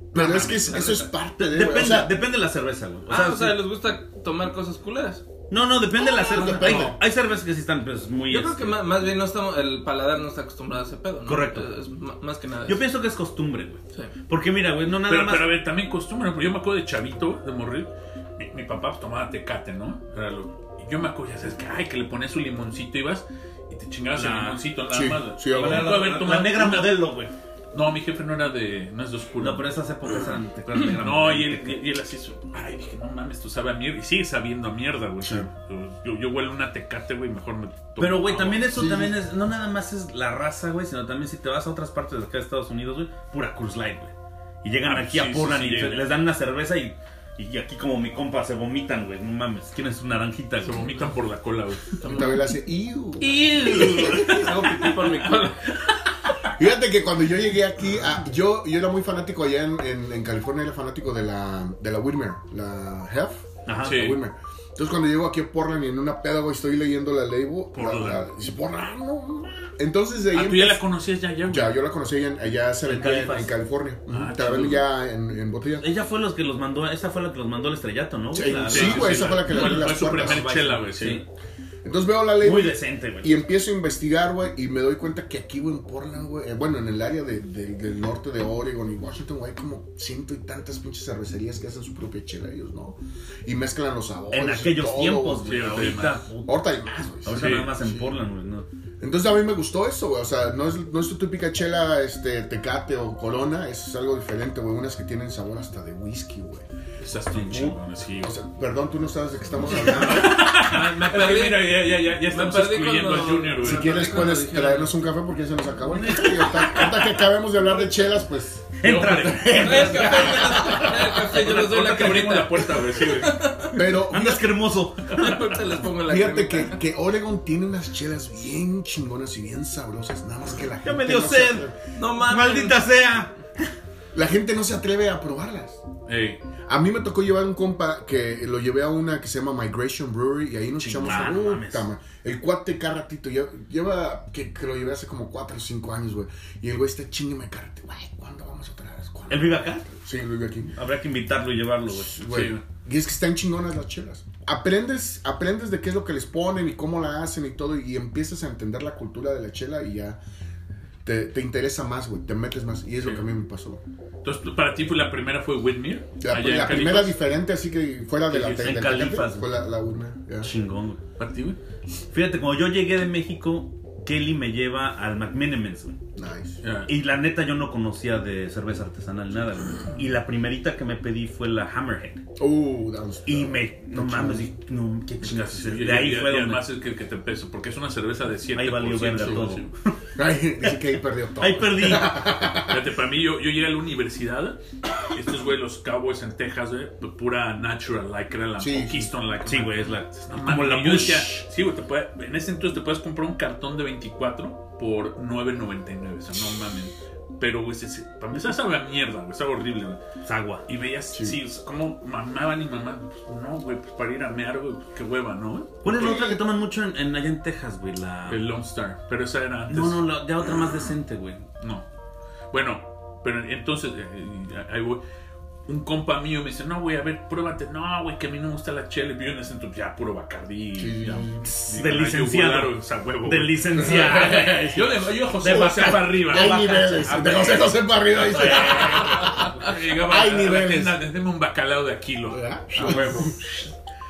Pero es que es- la eso es neta. parte de... Depende, o sea, depende de la cerveza, güey. O ah, sea, o sea, sí. les gusta tomar cosas culeras. No, no, depende de la cerveza. depende. Hay, hay cervezas que sí están pues, muy... Yo creo que este, más, más bien no estamos, el paladar no está acostumbrado a ese pedo, ¿no? Correcto. Es, es ma- más que nada. Yo eso. pienso que es costumbre, güey. Sí. Porque mira, güey, no nada Pero, más... pero a ver, también costumbre, porque yo me acuerdo de chavito, de morir, mi, mi papá pues, tomaba tecate, ¿no? Era lo- y yo me acuerdo, ya sabes, que, ay, que le ponías su limoncito y vas y te chingabas el La- limoncito nada sí, más. güey. sí, Y a me huevo. acuerdo la, haber la- tomado la negra una- modelo, güey. No, mi jefe no era de, no es de oscuro. No, pero esas épocas eran te acuerdas, negra No, modelo. y él, y- y él así, su- ay, dije, no mames, tú sabes a mierda. Y sigue sabiendo a mierda, güey. Sí. Yo, yo huelo una tecate, güey, mejor me tomo Pero, güey, agua. también eso Sí. también es... No nada más es la raza, güey, sino también si te vas a otras partes de acá de Estados Unidos, güey, pura Cruz Light, güey. Y llegan Ah, aquí sí, a Portland sí, sí, y llegan. les dan una cerveza y... Y aquí como mi compa se vomitan, güey. No mames, quieren su naranjita, Se güey. vomitan por la cola, güey. y también le hace... "Iu". Hago pipí por mi cola. Fíjate que cuando yo llegué aquí, a- yo, yo era muy fanático allá en, en- en California, era fanático de la, de la Wilmer, la Hef. Ajá. Sí. la Wilmer. Entonces cuando llego aquí a Portland y en una peda, güey, estoy leyendo la ley, güey, Portland. la- la- dice, Portland, no, ma". Entonces de ahí Ah, tú ya empecé- la conocías ya, ya, güey. Ya, yo la conocí en- allá se En vendía en, Califas. en California. Ujú, Ah, Te la venden chido. ya en, en botella. Ella fue los que los mandó, esa fue la que los mandó al estrellato, ¿no? Sí, La- sí, güey, esa fue la que le Fue- abrió las Fue su puertas. primer chela, güey, Sí. sí. Entonces veo la ley Muy güey, decente, güey. y empiezo a investigar, güey, y me doy cuenta que aquí, güey, en Portland, güey, eh, bueno, en el área de- de- del norte de Oregon y Washington, güey, hay como ciento y tantas pinches cervecerías que hacen su propia chela ellos, ¿no? Y mezclan los sabores. En y aquellos todo, tiempos, güey. sí, ahorita, ahorita. puta. Ahorita hay más, güey. Ahorita Sí, nada más en sí. Portland, güey. ¿no? Entonces a mí me gustó eso, güey. O sea, no es, no es tu típica chela, este, tecate o corona. Es algo diferente, güey. Unas que tienen sabor hasta de whisky, güey. Estás Uh. tan chingón, sí, O güey. sea, perdón, tú no sabes de qué estamos hablando. Me perdí, mira, ya, ya, ya, ya estamos perdí excluyendo cuando- a Junior, Si Sí. güey. quieres Cuando puedes dijeron- traernos un café porque ya se nos acabó. el café. Y ahorita, ahorita que acabemos de hablar de chelas, pues... Entra. Trae el café, yo les- trae el café, yo les doy la Ahorita que abrimos la cremita. puerta, güey, sí, güey. Pero Andas cremoso. Ahorita les pongo la fíjate que, cremita. que Oregon tiene unas chelas bien chingonas y bien sabrosas. Nada más que la gente... me dio no se sed. atreve- No mames. Maldita sea. La gente no se atreve a probarlas. Ey, A mí me tocó llevar un compa que lo llevé a una que se llama Migration Brewery y ahí nos echamos Chingada, puta, mames. ma. El cuate cada ratito, ya- lleva, que, que lo llevé hace como 4 o 5 años, güey. Y el güey está chingue carrete, güey, ¿cuándo vamos otra vez? ¿Cuándo? ¿Él vive acá? Sí, lo vive aquí. Habrá que invitarlo y llevarlo, güey. Güey, Sí. Y es que están chingonas las chelas. Aprendes, aprendes de qué es lo que les ponen y cómo la hacen y todo y empiezas a entender la cultura de la chela y ya te, te interesa más, güey, te metes más. Y es lo Sí. que a mí me pasó. entonces tú- para ti fue la primera fue Whitmere. La, allá la en Cali. primera diferente, así que fuera de la Sí, sí, de- en de- Califas, fue la, la una, ya. Chingón, güey. Para ti, güey. Fíjate, cuando yo llegué de México, Kelly me lleva al McMenemans, güey. Nice. Ya. Y la neta, yo no conocía de cerveza artesanal nada, güey. Y la primerita que me pedí fue la Hammerhead. Uh, damos- Y me, no Qué mames, chingón. dije, no, qué Chingas, chingas. sí, De ahí y- y- fue y donde. además es que, que te peso, porque es una cerveza de 7%. Ahí valió verga sí, todo. sí. Ay, dice que ahí perdió todo. Ahí perdí. Fíjate, para mí, yo, yo llegué a la universidad, estos güey, los Cowboys en Texas, güey, pu- pura natural, like, era la Sí. o Keystone, like. Sí, güey, es la. No como mames, la y yo decía, Bush. Sí, güey, te puede- en ese entonces te puedes comprar un cartón de 24 por 9.99, o sea, no mames. Pero, güey, se- se- para empezar sabe a mierda, güey, sabe horrible, güey. Es agua. Y veías, Sí. sí, cómo mamaban y mamaban. Pues, no, güey, pues para ir a mear, güey, qué hueva, ¿no? ¿Cuál es la otra que toman mucho en, en- allá en Texas, güey? La... El Lone Star, pero esa era antes. No, no, la, ya otra más decente, güey. No. Bueno, pero entonces, eh, eh, ahí voy. un compa mío me dice, no, güey, a ver, pruébate. No, güey, que a mí no me gusta la chela. Y vi una centro, ya, puro Bacardí. Sí, ya. sí. Digo, Del "Ay, yo licenciado. voy a dar esa huevo, De güey". licenciado. Yo le yo a José De José Bacardi. para arriba. Hay niveles. Ah, De José José para arriba dice. Llegaba Hay a la niveles. tienda, Deme un bacalao de a kilo. ¿Verdad? A huevo.